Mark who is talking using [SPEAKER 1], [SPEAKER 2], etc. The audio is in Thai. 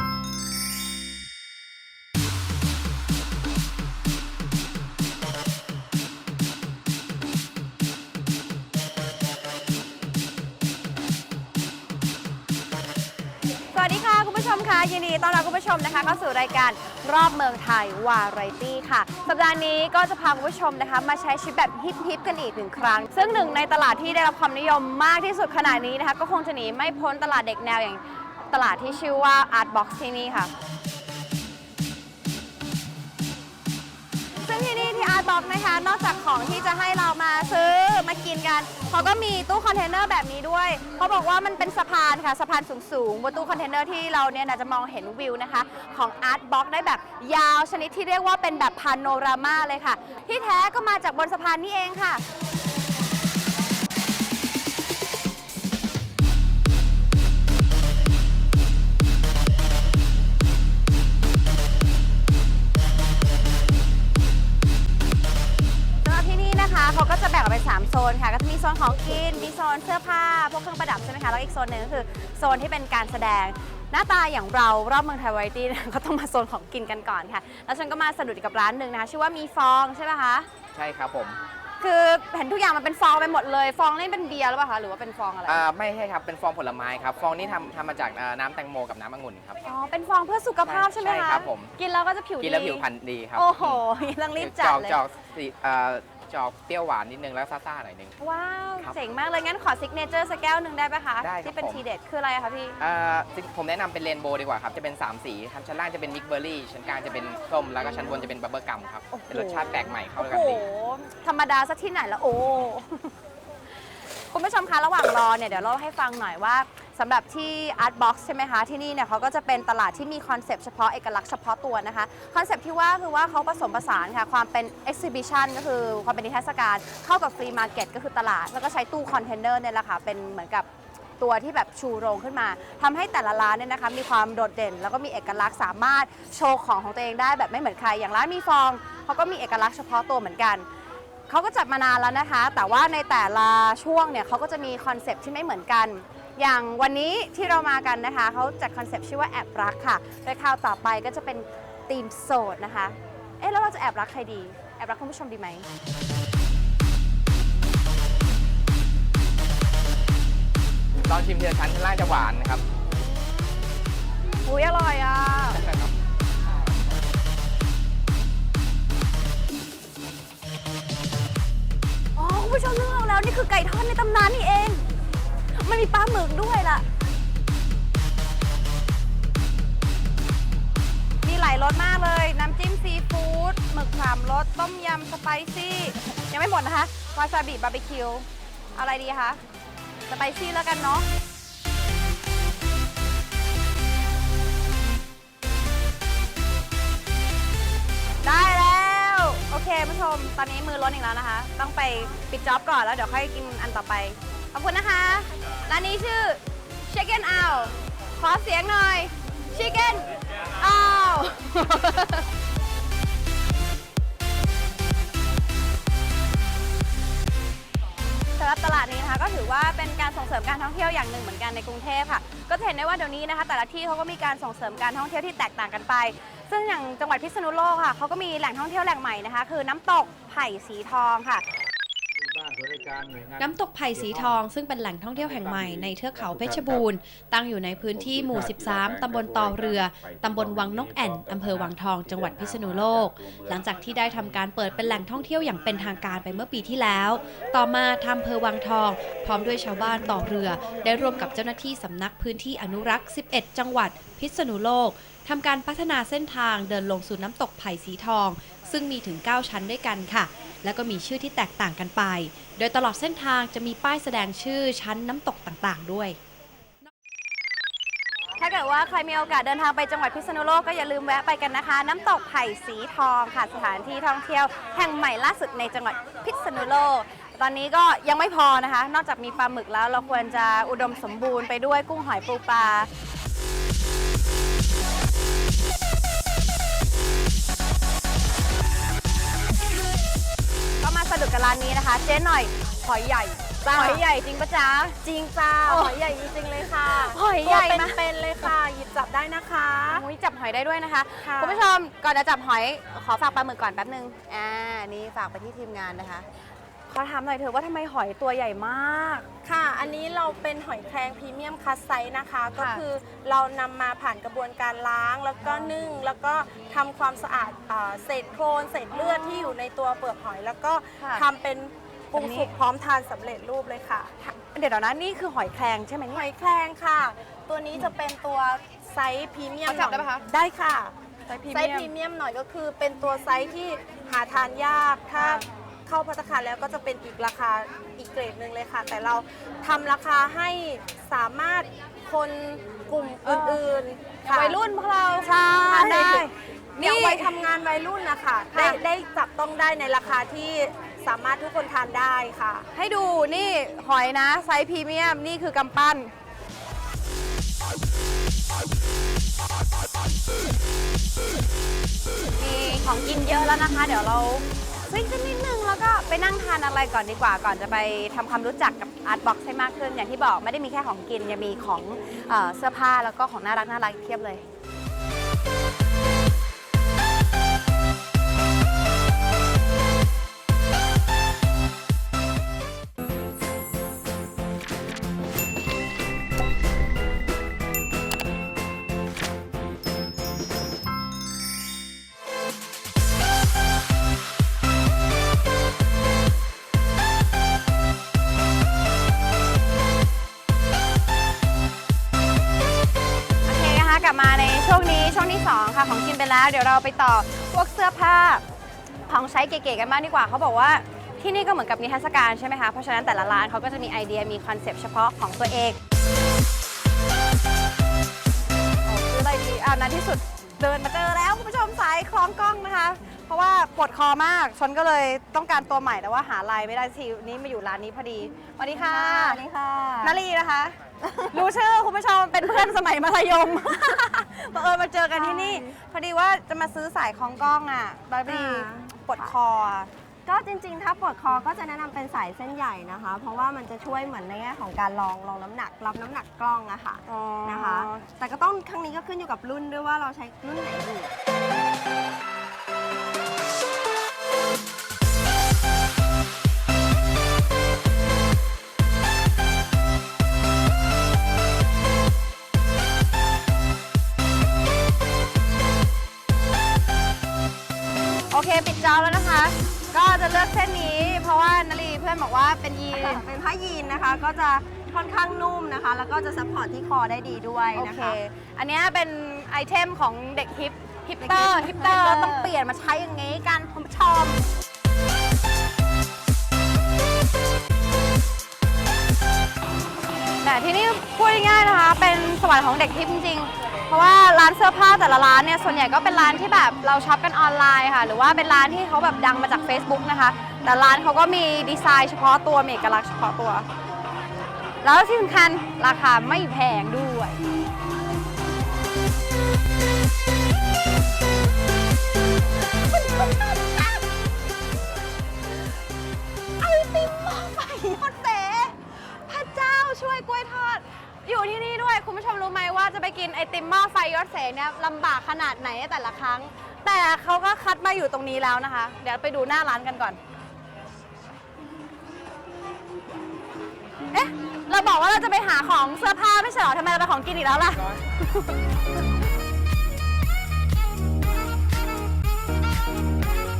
[SPEAKER 1] ผู้ชมคะยินดีต้อนรับคุณผู้ชมนะคะเข้าสู่รายการรอบเมืองไทยวาไรตี้ค่ะ สัปดาห์นี้ก็จะพาคุณผู้ชมนะคะมาใช้ชีวิตแบบฮิปฮิปๆกันอีกหนึ่งครั้ง ซึ่งหนึ่งในตลาดที่ได้รับความนิยมมากที่สุดขณะนี้นะคะ ก็คงจะหนีไม่พ้นตลาดเด็กแนวอย่างตลาดที่ชื่อว่า Art Box ที่นี่ค่ะ ซึ่งที่นี่ อาร์ตบ็อกนะคะ นอกจากของที่จะให้เรามาซื้อมากินกันเขาก็มีตู้คอนเทนเนอร์แบบนี้ด้วยเขาบอกว่ามันเป็นสะพานค่ะสะพานสูงๆบนตู้คอนเทนเนอร์ที่เราเนี่ยนะจะมองเห็นวิวนะคะ ของอาร์ตบ็อกได้แบบยาวชนิดที่เรียกว่าเป็นแบบพาโนรามาเลยค่ะ ที่แท้ก็มาจากบนสะพานนี่เองค่ะ เขาก็จะแบ่งออกเป็น3โซนค่ะ ก็จะมีโซนของกิน มีโซนเสื้อผ้า พวกเครื่องประดับใช่ไหมคะ แล้วอีกโซนหนึ่งก็คือโซนที่เป็นการแสดง หน้าตาอย่างเรารอบเมืองไทยวาไรตี้ก็ต้องมาโซนของกินกันก่อนค่ะ แล้วฉันก็มาสะดุดกับร้านหนึ่งนะคะ ชื่อว่ามีฟองใช่ไหมคะ
[SPEAKER 2] ใช่ครับผม
[SPEAKER 1] คือเห็นทุกอย่างมันเป็นฟองไปหมดเลย ฟองนี่เป็นเบียร์หรือเปล่าคะ หรือว่าเป็นฟองอะไร
[SPEAKER 2] อ่าไม่ใช่ครับ เป็นฟองผลไม้ครับ ฟองนี้ทำทำมาจากอ่าน้ำแตงโมกับน้ำองุ่นครับ
[SPEAKER 1] อ๋อ เป็นฟองเพื่อสุขภาพใช่ไหมคะ
[SPEAKER 2] ใช่ครับผม
[SPEAKER 1] กินแล้วก็จะผิวดี
[SPEAKER 2] กินแล้วผิวพรรณดีครับ
[SPEAKER 1] โอ้โหต้องรีบจัด
[SPEAKER 2] จอก
[SPEAKER 1] เลย
[SPEAKER 2] จอกสีอ่า จอกเปรี้ยวหวานนิดนึงแล้วซ่าๆหน่อยนึง
[SPEAKER 1] ว้าว
[SPEAKER 2] ครับ
[SPEAKER 1] เจ๋งมากเลย งั้นขอซิกเนเจอร์สักแก้วหนึ่งได้ไหมคะ
[SPEAKER 2] ได้ครับ
[SPEAKER 1] ที่เป็น
[SPEAKER 2] ผม
[SPEAKER 1] ทีเด็ดคืออะไรอะคะพี่
[SPEAKER 2] อ่าจริงผมแนะนำเป็นเรนโบว์ดีกว่าครับ จะเป็น 3 สีครับชั้นล่างจะเป็นมิกเบอร์รี่ชั้นกลางจะเป็นส้มแล้วก็ชั้นบนจะเป็นบับเบิลกัมครับ
[SPEAKER 1] โอ้โห
[SPEAKER 2] เป็นรสชาติแปลกใหม่เข้า
[SPEAKER 1] โอ้
[SPEAKER 2] กัน
[SPEAKER 1] โห
[SPEAKER 2] ดี
[SPEAKER 1] ธรรมดาซะที่ไหนแล้วโอ้ คุณผู้ชมคะระหว่างรอเนี่ยเดี๋ยวเราให้ฟังหน่อยว่าสำหรับที่ Art Box ใช่ไหมคะที่นี่เนี่ยเขาก็จะเป็นตลาดที่มีคอนเซปต์เฉพาะเอกลักษณ์เฉพาะตัวนะคะคอนเซปต์ที่ว่าคือว่าเขาผสมผสานค่ะความเป็น exhibition ก็คือความเป็นนิทรรศการเข้ากับ free market ก็คือตลาด แล้วก็ใช้ตู้คอนเทนเนอร์เนี่ยแหละค่ะเป็นเหมือนกับตัวที่แบบชูโรงขึ้นมาทำให้แต่ละร้านเนี่ยนะคะมีความโดดเด่น แล้วก็มีเอกลักษณ์สามารถโชว์ของของตัวเองได้แบบไม่เหมือนใคร อย่างร้านมีฟองเขาก็มีเอกลักษณ์เฉพาะตัวเหมือนกัน เขาก็จัดมานานแล้วนะคะ แต่ว่าในแต่ละช่วงเนี่ยเขาก็จะมีคอนเซปต์ที่ไม่เหมือนกัน อย่างวันนี้ที่เรามากันนะคะเขาจัดคอนเซปต์ชื่อว่าแอบรักค่ะโดยคราวต่อไปก็จะเป็นธีมโสดนะคะ เอ๊ะแล้วเราจะแอบรักใครดี แอบรักคุณผู้ชมดีไหม
[SPEAKER 2] ลองชิมทีละชั้นชั้นล่างจะหวานนะครับ
[SPEAKER 1] อุ้ยอร่อยอะ
[SPEAKER 2] นะครับ
[SPEAKER 1] ผู้ชมนึกออกแล้วนี่คือไก่ทอดในตำนานนี่เอง มันมีปลาหมึกด้วยล่ะ มีหลายรสมากเลย น้ำจิ้มซีฟู้ดหมึกสามรสต้มยำสไปซี่ ยังไม่หมดนะคะ วาซาบิบาร์บีคิว อะไรดีคะ สไปซี่แล้วกันเนาะ เคผู้ชม ตอนนี้มือล้นอีกแล้วนะคะ ต้องไปปิดจ็อบก่อนแล้วเดี๋ยวค่อยกินอันต่อไป ขอบคุณนะคะ ร้านนี้ชื่อ Chicken Owl ขอเสียงหน่อย Chicken Owl สำหรับตลาดนี้นะคะก็ถือว่าเป็นการส่งเสริมการท่องเที่ยวอย่างหนึ่งเหมือนกันในกรุงเทพค่ะ ก็จะเห็นได้ว่าเดี๋ยวนี้นะคะ แต่ละที่เขาก็มีการส่งเสริมการท่องเที่ยวที่แตกต่างกันไป ซึ่งอย่างจังหวัดพิษณุโลกค่ะเขาก็มีแหล่งท่องเที่ยวแหล่งใหม่นะคะ คือน้ำตกไผ่สีทองค่ะ
[SPEAKER 3] น้ำตกไผ่สีทองซึ่งเป็นแหล่งท่องเที่ยวแห่งใหม่ในเทือกเขาเพชรบูรณ์ ตั้งอยู่ในพื้นที่หมู่ 13 ตำบลตอเรือ ตำบลวังนกแอ่น อำเภอวังทอง จังหวัดพิษณุโลก หลังจากที่ได้ทำการเปิดเป็นแหล่งท่องเที่ยวอย่างเป็นทางการไปเมื่อปีที่แล้ว ต่อมาทางอำเภอวังทอง พร้อมด้วยชาวบ้านต่อเรือ ได้ร่วมกับเจ้าหน้าที่สำนักพื้นที่อนุรักษ์ 11 จังหวัด พิษณุโลกทำการพัฒนาเส้นทางเดินลงสู่น้ำตกไผ่สีทอง ซึ่งมีถึง 9 ชั้นด้วยกันค่ะ แล้วก็มีชื่อที่แตกต่างกันไป โดยตลอดเส้นทางจะมีป้ายแสดงชื่อชั้นน้ำตกต่างๆ ด้วย
[SPEAKER 1] ถ้าเกิดว่าใครมีโอกาสเดินทางไปจังหวัดพิษณุโลกก็อย่าลืมแวะไปกันนะคะ น้ำตกไผ่สีทองค่ะสถานที่ท่องเที่ยวแห่งใหม่ล่าสุดในจังหวัดพิษณุโลก ตอนนี้ก็ยังไม่พอนะคะ นอกจากมีปลาหมึกแล้วเราควรจะอุดมสมบูรณ์ไปด้วยกุ้งหอยปูปลาะดุดกับร้านนี้นะคะ เจ๊หน่อยหอยใหญ่
[SPEAKER 4] จ้า
[SPEAKER 1] หอยใหญ่จริงปะจ๊ะ
[SPEAKER 4] จริงจ้า
[SPEAKER 1] โอ้
[SPEAKER 4] หอยใหญ่จริงๆเลยค่ะ
[SPEAKER 1] หอยใหญ่
[SPEAKER 4] ตัว
[SPEAKER 1] มาก
[SPEAKER 4] เป็นๆเลยค่ะ หยิบจับได้นะคะ
[SPEAKER 1] อุ๊ยจับหอยได้ด้วยนะคะ
[SPEAKER 4] ค่ะ
[SPEAKER 1] คุณผู้ชมก่อนจะจับหอยขอฝากปลาหมึกก่อนแป๊บนึงอ่านี่ฝากไปที่ทีมงานนะคะ ขอถามหน่อยเถอะว่าทำไมหอยตัวใหญ่มาก
[SPEAKER 4] ค่ะ อันนี้เราเป็นหอยแครงพรีเมียมคัสไซส์นะคะ ก็
[SPEAKER 1] ค่ะ
[SPEAKER 4] คือเรานำมาผ่านกระบวนการล้างแล้วก็นึ่ง แล้วก็ทำความสะอาดอ่าเศษโครนเศษเลือดที่อยู่ในตัวเปลือกหอย แล้วก็
[SPEAKER 1] ค่ะ
[SPEAKER 4] ทำเป็นปรุง
[SPEAKER 1] แบบนี้
[SPEAKER 4] สุกพร้อมทานสำเร็จรูปเลยค่ะ
[SPEAKER 1] เดี๋ยวนะนี่คือหอยแครงใช่ไหม
[SPEAKER 4] ห
[SPEAKER 1] เนี่ย
[SPEAKER 4] อยแครงค่ะ ตัวนี้จะเป็นตัวไซส์พรีเมียม
[SPEAKER 1] ขอจับได้ปะคะ
[SPEAKER 4] ได้ค่ะ
[SPEAKER 1] ไซส์พรี
[SPEAKER 4] ไซส์พรี
[SPEAKER 1] เมียม
[SPEAKER 4] เมียมหน่อยก็คือเป็นตัวไซส์ที่หาทานยาก ถ้า
[SPEAKER 1] ค่ะ
[SPEAKER 4] เข้าพัตตาคารแล้วก็จะเป็นอีกราคาอีกเกรดหนึ่งเลยค่ะ แต่เราทำราคาให้สามารถคนกลุ่มอื่นๆค่ะ
[SPEAKER 1] วัยรุ่นพวกเรา
[SPEAKER 4] ใช่
[SPEAKER 1] ทานได้
[SPEAKER 4] นี่
[SPEAKER 1] นี่
[SPEAKER 4] วัยทำงานวัยรุ่นนะคะ
[SPEAKER 1] ค่ะ
[SPEAKER 4] ได้ได้จับต้องได้ในราคาที่สามารถทุกคนทานได้ค่ะ
[SPEAKER 1] ให้ดูนี่หอยนะ ไซส์พรีเมียม นี่คือกำปั้น มีของกินเยอะแล้วนะคะ เดี๋ยวเราซิ่งกันนิดนึง แล้วก็ไปนั่งทานอะไรก่อนดีกว่าก่อนจะไปทำความรู้จักกับอาร์ตบ็อกซ์ให้มากขึ้น อย่างที่บอกไม่ได้มีแค่ของกินยังมีของเออเสื้อผ้าแล้วก็ของน่ารักน่ารักอีกเพียบเลย ไปต่อพวกเสื้อผ้าของใช้เก๋ๆกันบ้างดีกว่าเขาบอกว่าที่นี่ก็เหมือนกับนิทรรศการใช่ไหมคะ เพราะฉะนั้นแต่ละร้านเขาก็จะมีไอเดียมีคอนเซปต์เฉพาะของตัวเองโอ้ซื้ออะไรดีอ่านั้นที่สุดเดินมาเจอแล้วคุณผู้ชมสายคล้องกล้องนะคะ เพราะว่าปวดคอมากชนก็เลยต้องการตัวใหม่แต่ว่าหาลายไม่ได้ทีนี้มาอยู่ร้านนี้พอดีสวัสดีค่ะ
[SPEAKER 4] สวัสดีค่ะ
[SPEAKER 1] นาลีนะคะ รู้ชื่อคุณผู้ชมเป็นเพื่อนสมัยมัธยม บังเอิญมาเจอกันที่นี่ พอดีว่าจะมาซื้อสายคล้องกล้องอะบาร์บี้
[SPEAKER 5] อ่า
[SPEAKER 1] ปวดคออะ
[SPEAKER 5] ก็จริงๆ ถ้าปวดคอก็จะแนะนำเป็นสายเส้นใหญ่นะคะ เพราะว่ามันจะช่วยเหมือนในแง่ของการลองลองน้ำหนักรับน้ำหนักกล้องอะค่ะนะคะ แต่ก็ต้องครั้งนี้ก็ขึ้นอยู่กับรุ่นด้วยว่าเราใช้รุ่นไหนอยู่
[SPEAKER 1] ปิดจอแล้วนะคะ ก็จะเลือกเส้นนี้ เพราะว่านาลีเพื่อนบอกว่าเป็นยีน
[SPEAKER 5] เป็นผ้ายีนนะคะ ก็จะค่อนข้างนุ่มนะคะ แล้วก็จะซัพพอร์ตที่คอได้ดีด้วย
[SPEAKER 1] โอ
[SPEAKER 5] นะ
[SPEAKER 1] เค
[SPEAKER 5] คะ
[SPEAKER 1] อันเนี้ยเป็นไอเทมของเด็กฮิปฮิปเตอร์ฮิปเตอร์ ต้องเปลี่ยนมาใช้อย่างนี้กันคุณผู้ชม แต่ที่นี่พูดง่ายๆนะคะ เป็นสวรรค์ของเด็กทิปจริงๆ เพราะว่าร้านเสื้อผ้าแต่ละร้านเนี่ยส่วนใหญ่ก็เป็นร้านที่แบบเราช็อปกันออนไลน์ค่ะ หรือว่าเป็นร้านที่เขาแบบดังมาจาก Facebook นะคะ แต่ร้านเขาก็มีดีไซน์เฉพาะตัวมีเอกลักษณ์เฉพาะตัว แล้วที่สำคัญราคาไม่แพงด้วยไอติมหม้อไฟยอด ช่วยกล้วยทอด อยู่ที่นี่ด้วย คุณผู้ชมรู้ไหมว่าจะไปกินไอติมหม้อไฟยอดเสเนี่ยลำบากขนาดไหนแต่ละครั้ง แต่เขาก็คัดมาอยู่ตรงนี้แล้วนะคะ เดี๋ยวไปดูหน้าร้านกันก่อน เอ๊ะ เราบอกว่าเราจะไปหาของเสื้อผ้าไม่ใช่เหรอทำไมเราไปของกินอีกแล้วล่ะ